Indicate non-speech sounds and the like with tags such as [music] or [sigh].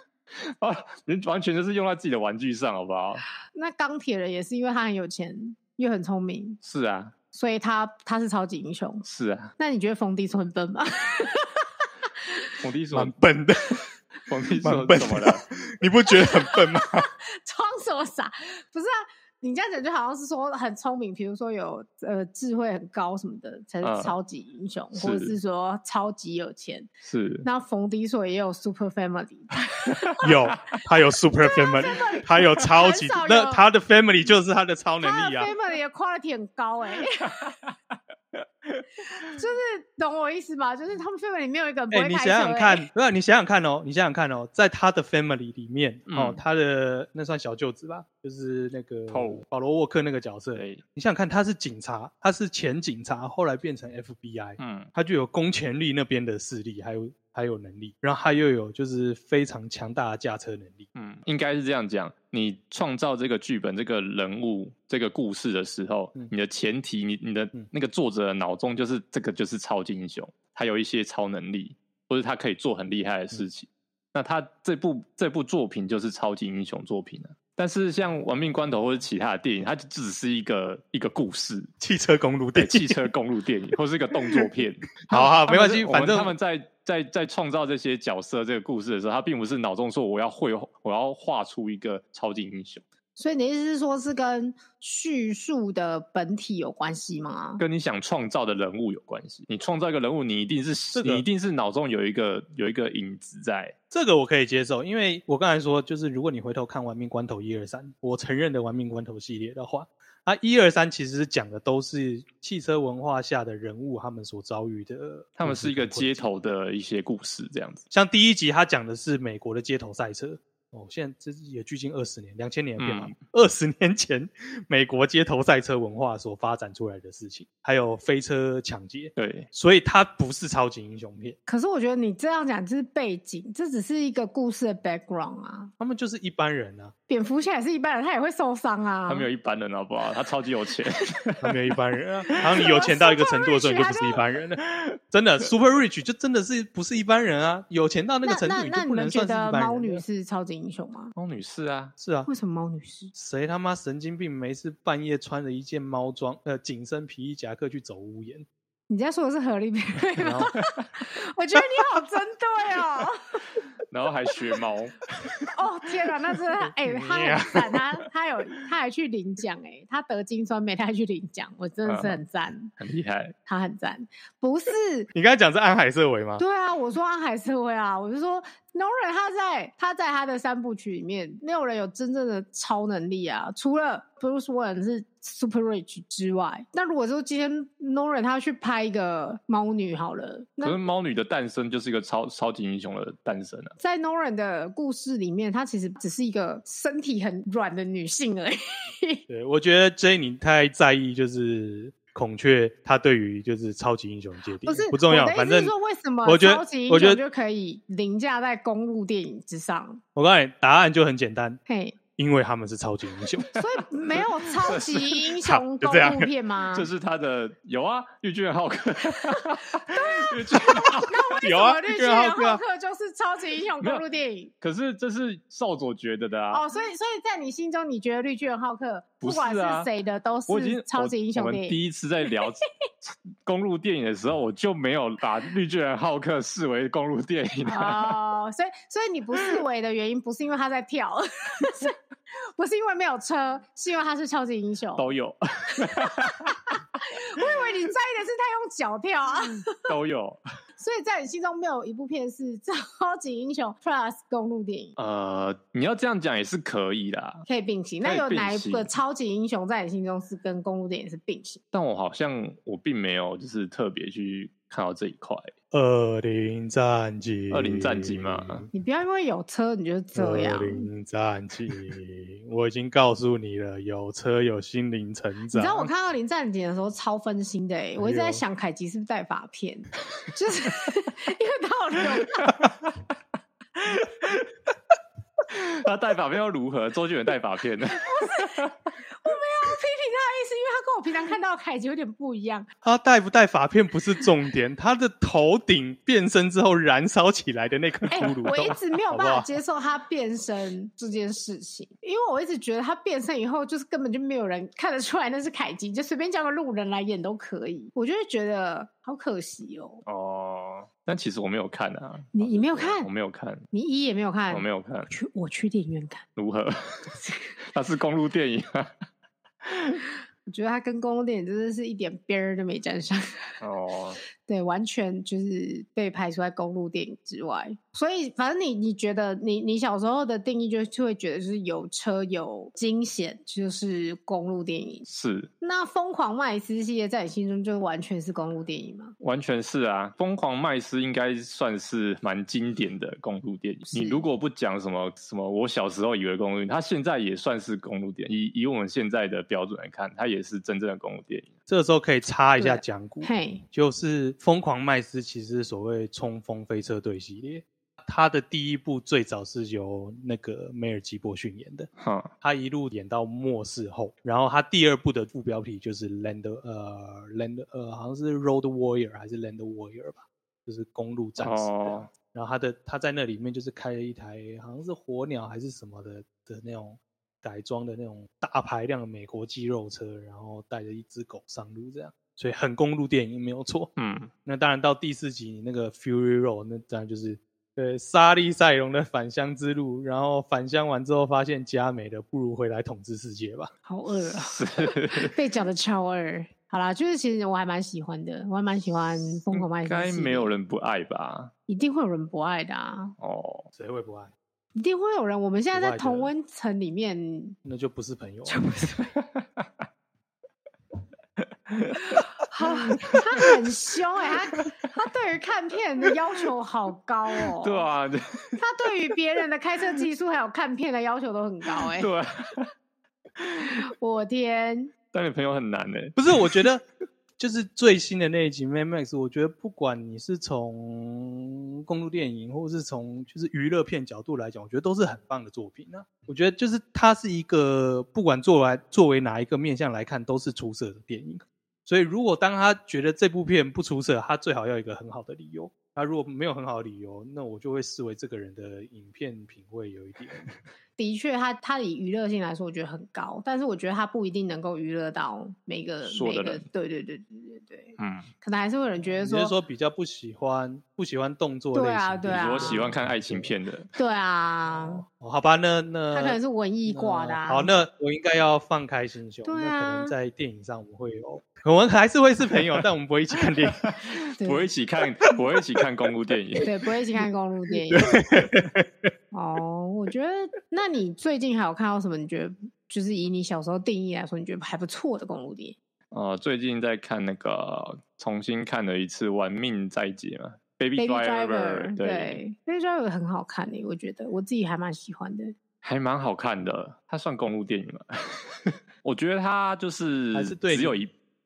啊，人完全就是用在自己的玩具上，好不好？那钢铁人也是因为他很有钱又很聪明，是啊，所以他他是超级英雄。是啊，那你觉得冯迪是很笨吗？冯弟说蛮，笨的，冯弟说蛮笨怎么的了？，你不觉得很笨吗？装什么傻？不是啊，你这样讲就好像是说很聪明，比如说有呃智慧很高什么的才嗯是超级英雄，或者是是说超级有钱。是那冯迪所也有 Super Family， [laughs] 有，他有 super family，他有超级啊很少，有那他的 family 就是他的超 [laughs] 他能的力啊。 Family 的 quality 很高 [laughs] 哎、就是懂我意思吧？就是他们 Family 没有一个人不哎、会你开想车、想欸看，不是你想想看哦，你想想看哦，在他的 family 里面，哦嗯，他的那算小舅子吧，就是那个 Paul 保罗沃克那个角色。对，你想想看，他是警察，他是前警察，后来变成 FBI，嗯，他就有公权力那边的势力，还有还有能力，然后他又有就是非常强大的驾车能力。嗯，应该是这样讲。你创造这个剧本、这个人物、这个故事的时候，嗯你的前提，你你的嗯那个作者的脑中就是这个就是超级英雄，他有一些超能力，或者他可以做很厉害的嗯事情。那他这部这部作品就是超级英雄作品啊。但是像《亡命关头》或者其他的电影，它就只是一个一个故事，汽车公路对电汽车公路电影，或是一个动作片。 [laughs] 好啊，他没们关是系，我反们正他们在在在创造这些角色、这个故事的时候，他并不是脑中说我要绘，我要画出一个超级英雄，所以你的意思是说，是跟叙述的本体有关系吗？跟你想创造的人物有关系。你创造一个人物，你一定是这个你一定是脑中有一个有一个影子在，这个我可以接受，因为我刚才说，就是如果你回头看《玩命关头》一二三，我承认的《玩命关头》系列的话，啊一二三其实讲的都是汽车文化下的人物他们所遭遇的，他们嗯是一个街。头的一些故事这样子。像第一集他讲的是美国的街头赛车，哦，现在这是也距近二十年，两千年的片嘛嗯， [laughs] 二十、年前美国街头赛车文化所发展出来的事情，还有飞车抢劫，对，所以它不是超级英雄片，可是我觉得你这样讲就是背景，这只是一个故事的 background 啊。他们就是一般人啊。蝙蝠侠也是一般人，他也会受伤啊。他没有一般人好不好？他超级 [laughs] 有钱，他没有一般人啊。然后你有钱到一个程度的时候，你就不是一般人了。真的，Super Rich 就真的是不是一般人啊？有钱到那个那程度，那你那就你不们能觉算是一得般猫人女了。是超级英雄吗？猫女士 [laughs] 啊，是啊，为什么猫女士？谁他妈神经病？每次半夜穿着一件猫装呃紧身皮衣夹克去走屋檐，你在说的是合力贝瑞 [laughs] 然吗后？我觉得你好针对哦。然后还学猫，哦天哪，那 [laughs] 真的哎、他你啊很赞，他他有他还去领奖哎、他得金酸梅，他还去领奖，我真啊的是很赞，很厉害。他很赞，不是。你刚才讲是安海瑟薇吗？对啊，我说安海瑟薇啊，我就说 Nolan 他在他在他的三部曲里面，没有人有真正的超能力啊，除了 Bruce Wayne 是 Super Rich 之外，那如果说今天 Nolan 他去拍一个猫女好了，那可是猫女的诞生就是一个超超级英雄的诞生啊，在 Nolan 的故事里面，她其实只是一个身体很软的女性而已。嗯对，我觉得 J 你太在意就是孔雀，它对于就是超级英雄界定不是不重要我的，意反思是正说为什么我觉得超级我英觉得雄就可以凌驾在公路电影之上？我告诉你，答案就很简单，嘿，因为他们是超级英 [laughs] 雄。所以没有超级 [laughs] 英好雄就公这样路片吗？这是他的有啊，绿巨人浩克，绿巨人浩克。 [laughs] 有啊，绿绿巨巨人人浩克浩 [laughs] 啊，克就是超级英雄没有公路电影。 [laughs] 可是这是少佐觉得的啊，哦，所以所以在你心中，你觉得绿巨人浩克不不管是啊是谁的都我已经是超级英我雄我电们影？第一次在 [laughs] 聊公路电影的时候，我就没有把绿巨人浩克视为公路电 [laughs] 影啊。哦，所以所以你不视为的原因不是因为他在跳， [laughs] 是不是因为没有车，是因为他是超级英雄。都有，我以为你在意的是他用脚 [laughs] 跳啊，都有。所以在你心中没有一部片是超级英雄 plus 公路电影呃，你要这样讲也是可以啊啦，可以并行。可以那有哪一并个行超级英雄在你心中是跟公路电影是并行？但我好像我并没有就是特别去看到这一块。二零战警，恶灵战警嘛你不要因为有车你就这样恶。灵战警，我已经告诉你了，有车有心灵成长。你知道我看到《林战警》的时候超分心的、欸，我一直哎在呦想凯吉是不是带发片， [laughs] 就是因为他有流他带法片又如何？周杰伦带法 [laughs] 片呢？我批评他的意思，因为他跟我平常看到的凯吉有点不一样。他戴不戴发片不是重点，他的头顶变身之后燃烧起来的那颗哎、骷髅我一头，直没有啊好不办法好接受他变身这件事情，因为我一直觉得他变身以后，就是根本就没有人看得出来那是凯基，就随便叫个路人来演都可以。我就会觉得好可惜哦，哦，但其实我没有看啊。你你没有对看我没有看，你一也没有看，我没有看我，去我去电影院看，如何？ [laughs] 它是公路电影啊。我觉得他跟公共电影真的是一点边儿都没沾上。哦，对，完全就是被排除在公路电影之外。所以，反正你你觉得你你小时候的定义就就会觉得就是有车有惊险，就是公路电影。是，那《疯狂麦斯》系列在你心中就完全是公路电影吗？完全是啊。疯狂麦斯应该算是蛮经典的公路电影。是你如果不讲什么什么，我小时候以为公路电影，它现在也算是公路电影。以以我们现在的标准来看，它也是真正的公路电影。这时候可以插一下对讲古，嘿，就是《疯狂麦斯》其实是所谓冲锋飞车队系列，它的第一部最早是由那个梅尔吉伯逊演的，哈，他一路演到末世后，然后他第二部的副标题就是 Land 呃 Land 呃好像是 Road Warrior 还是 Land Warrior 吧，就是公路战士。哦，然后他的他在那里面就是开了一台好像是火鸟还是什么的的那种改装的那种大排量的美国肌肉车，然后带着一只狗上路这样，所以很公路电影没有错。嗯，那当然到第四集你那个 Fury Road，那当然就是呃沙利塞隆的返乡之路，然后返乡完之后发现佳美的不如回来统治世界吧。好饿哦，是。被讲的超饿。好啦，就是其实我还蛮喜欢的，我还蛮喜欢《疯狂麦应斯》。该没有，人不爱吧？一定会有人不爱的啊，哦，谁会不爱？一定会有人。我们现在不在爱的同温层里面，那就不是朋友啊、好， [laughs] 嗯他很凶 [laughs] 哎、他他对于看片的要求好高哦。对，啊， [laughs] 他对于别人的开车技术还有看片的要求都很高哎、对啊啊，我天，当你朋友很难欸呢。不是，我觉得就是最新的那一集《Mad Max》，我觉得不管你是从公路电影，或是从就是娱乐片角度来讲，我觉得都是很棒的作品啊。我觉得就是它是一个不管作为作为哪一个面向来看，都是出色的电影。所以，如果当他觉得这部片不出色，他最好要有一个很好的理由。他如果没有很好的理由，那我就会视为这个人的影片品味有一点的确，它它以娱乐性来说，我觉得很高，但是我觉得它不一定能够娱乐到每个所每有的个，人对对对对对对，嗯，可能还是会有人觉得你是说比较不喜欢不喜欢动作类对型啊的对啊人我喜欢看爱情片的，对啊，哦，好吧，那那他可能是文艺挂的、那啊哦好，那我应该要放开心胸。对那可啊能在电影上我们会有， [laughs] 我们还是会是朋友， [laughs] 但我们不会一起看电影。对我会一起看，我会一起看公路电影。对，不会一起看公路电影。 [laughs] 哦，我觉得，那你最近还有看到什么？你觉得就是以你小时候定义来说，你觉得还不错的公路电影？呃，最近在看那个重新看了一次《玩命再劫》嘛，《Baby Baby Driver》， Driver，对，对，Baby Driver 很好看的、我觉得我自己还蛮喜欢的。还蛮好看的。它算公路电影吗？ [laughs] 我觉得它就是还是对只有你一。